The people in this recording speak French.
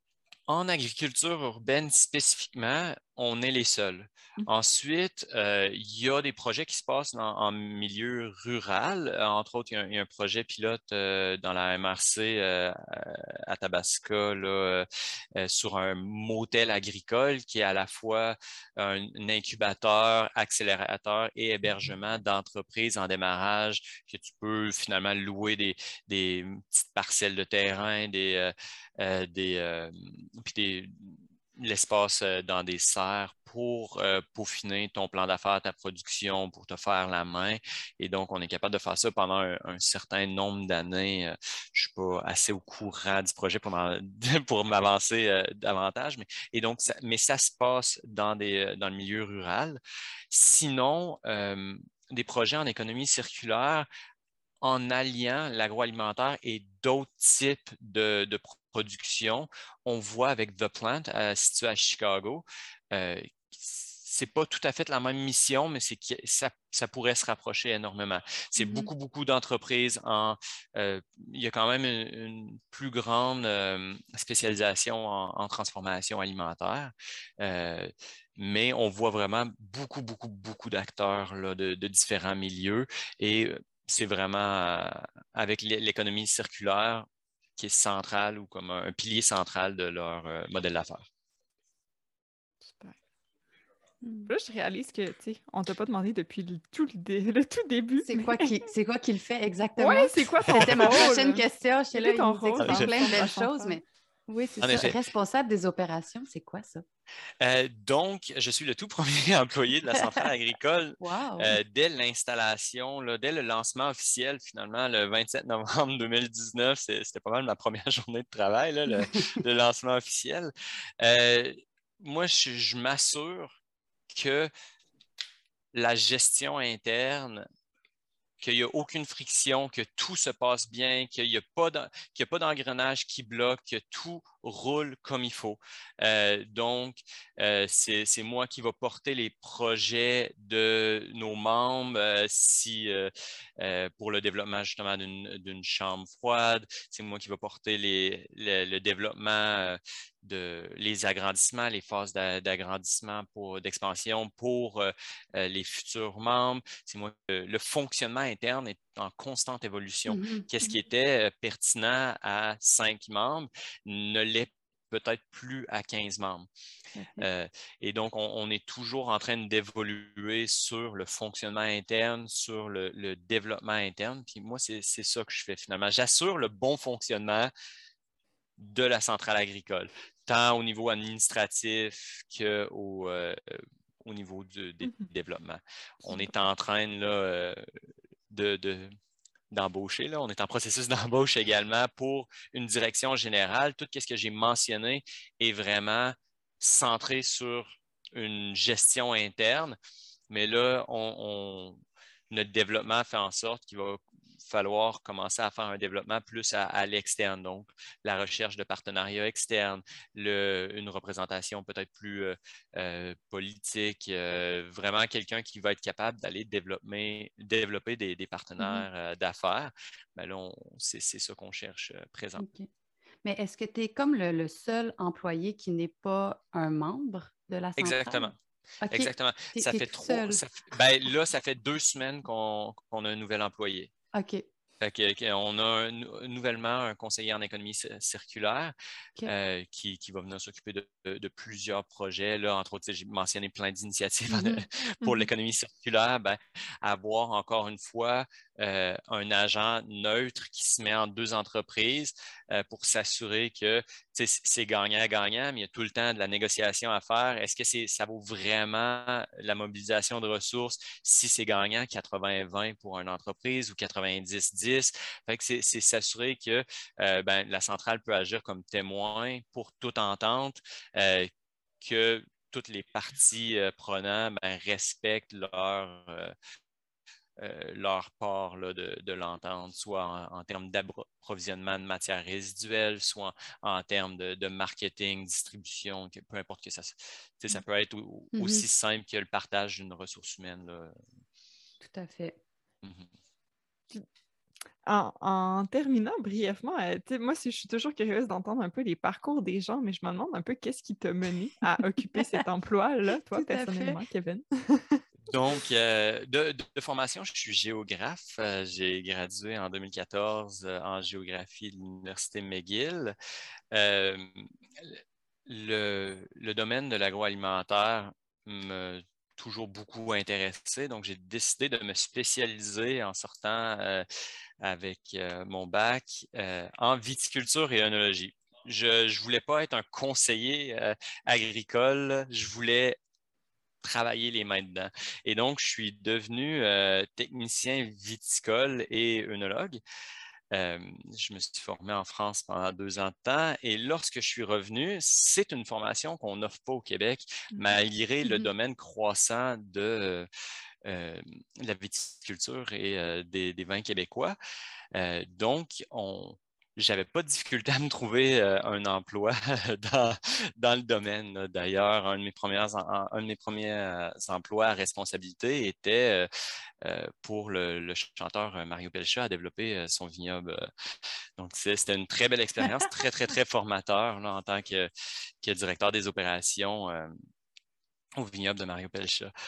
en agriculture urbaine spécifiquement, on est les seuls. Mmh. Ensuite, euh, il y a des projets qui se passent en milieu rural. Entre autres, il y a, un projet pilote euh, dans la MRC euh, à Tabasco sur un motel agricole qui est à la fois un, incubateur, accélérateur et hébergement d'entreprises en démarrage que tu peux finalement louer des, des petites parcelles de terrain, des, des, des l'espace euh, dans des serres pour euh, peaufiner ton plan d'affaires, ta production, pour te faire la main. Et donc, on est capable de faire ça pendant un, certain nombre d'années. Euh, je ne suis pas assez au courant du projet pour m'avancer davantage. Mais, et donc, ça, mais ça se passe dans, des, dans le milieu rural. Sinon, des projets en économie circulaire en alliant l'agroalimentaire et d'autres types de, de, production. On voit avec The Plant, euh, situé à Chicago, euh, c'est pas tout à fait la même mission, mais c'est que ça, ça, pourrait se rapprocher énormément. C'est mm-hmm. beaucoup, beaucoup d'entreprises en. Euh, il y a quand même une, plus grande euh, spécialisation en, transformation alimentaire. mais on voit vraiment beaucoup, beaucoup, beaucoup d'acteurs de, de, différents milieux. Et c'est vraiment avec l'économie circulaire, qui est central ou comme un, pilier central de leur euh, modèle d'affaires. Super. Là, je réalise que, tu sais, on t'a pas demandé depuis le tout, le, tout début. C'est quoi qui c'est quoi qu'il fait exactement? Oui, c'est quoi ton C'était ma prochaine question. Je suis là, il nous explique plein de belles choses, mais oui, c'est ça. Responsable des opérations, c'est quoi ça? Euh, donc, je suis le tout premier employé de la centrale agricole Wow! euh, dès l'installation, dès le lancement officiel, finalement, le 27 novembre 2019. c'est- C'était pas mal ma première journée de travail, là, le, le lancement officiel. Euh, moi, je, je m'assure que la gestion interne, qu'il n'y a aucune friction, que tout se passe bien, qu'il n'y a pas d'engrenage qui bloque, que tout roule comme il faut. Euh, donc, euh, c'est moi qui va porter les projets de nos membres euh, si, pour le développement justement d'une chambre froide. C'est moi qui va porter le, développement de les agrandissements, les phases d'a- d'agrandissement pour d'expansion pour les futurs membres. C'est moi le fonctionnement interne est en constante évolution. Mhm. Qu'est-ce qui était euh, pertinent à cinq membres ne l'est peut-être plus à 15 membres. Euh, et donc, on, on est toujours en train d'évoluer sur le fonctionnement interne, sur le, le développement interne. Puis moi, c'est ça que je fais finalement. J'assure le bon fonctionnement de la centrale agricole, tant au niveau administratif qu'au euh, au niveau du Mhm. développement. On est en train là, euh, de, de- d'embaucher. On est en processus d'embauche également pour une direction générale. Tout ce que j'ai mentionné est vraiment centré sur une gestion interne. Mais là, on- notre développement fait en sorte qu'il va falloir commencer à faire un développement plus à, à l'externe. Donc, la recherche de partenariats externes, le- une représentation peut-être plus euh, euh, politique, euh, vraiment quelqu'un qui va être capable d'aller développer, développer des, des partenaires euh, d'affaires. Ben là, c'est ça qu'on cherche présent. Mais est-ce que tu es comme le, le seul employé qui n'est pas un membre de la centrale? Exactement. Exactement. Ça fait trois. ça ben, là, ça fait deux semaines qu'on qu'on a un nouvel employé. OK. Fait que- on a un nouvellement un conseiller en économie ci- circulaire euh, qui, qui va venir s'occuper de, de- de plusieurs projets. Là, entre autres, j'ai mentionné plein d'initiatives Mhm. pour Mhm. l'économie circulaire. Ben, avoir encore une fois euh, un agent neutre qui se met en deux entreprises euh, pour s'assurer que c'est gagnant-gagnant, mais il y a tout le temps de la négociation à faire. Est-ce que ça vaut vraiment la mobilisation de ressources? Si c'est gagnant 80-20 pour une entreprise ou 90-10? C'est, s'assurer que euh, ben, la centrale peut agir comme témoin pour toute entente, euh, que toutes les parties euh, prenantes ben, respectent leur, leur part là, de, de l'entente, soit en, en termes d'approvisionnement de matières résiduelles, soit en, en termes de, de marketing, distribution, que, peu importe que ça, ça peut être au- Mhm. aussi simple que le partage d'une ressource humaine. là. Tout à fait. Mhm. En, en terminant brièvement, euh, moi, je suis toujours curieuse d'entendre un peu les parcours des gens, mais je me demande un peu qu'est-ce qui t'a mené à occuper cet emploi-là, toi, Tout personnellement, Kevin? Donc, euh, de, formation, je suis géographe. Euh, j'ai gradué en 2014 euh, en géographie de l'Université McGill. Euh, le, le domaine de l'agroalimentaire m'a toujours beaucoup intéressé, donc j'ai décidé de me spécialiser en sortant euh, avec euh, mon bac euh, en viticulture et œnologie. Je ne voulais pas être un conseiller agricole, je voulais travailler les mains dedans. Et donc, je suis devenu technicien viticole et œnologue. Euh, je me suis formé en France pendant deux ans de temps et lorsque je suis revenu, c'est une formation qu'on n'offre pas au Québec, malgré le Mhm. domaine croissant de euh, la viticulture et euh, des, des vins québécois. Donc, on, j'avais pas de difficulté à me trouver euh, un emploi dans, dans le domaine. D'ailleurs, un de mes premiers, en- un de mes premiers emplois à responsabilité était euh, pour le, le chanteur Mario Pelcha à développer son vignoble. Donc, c'était une très belle expérience, très, très, très formateur là, en tant que, que directeur des opérations au vignoble de Mario Pelcha.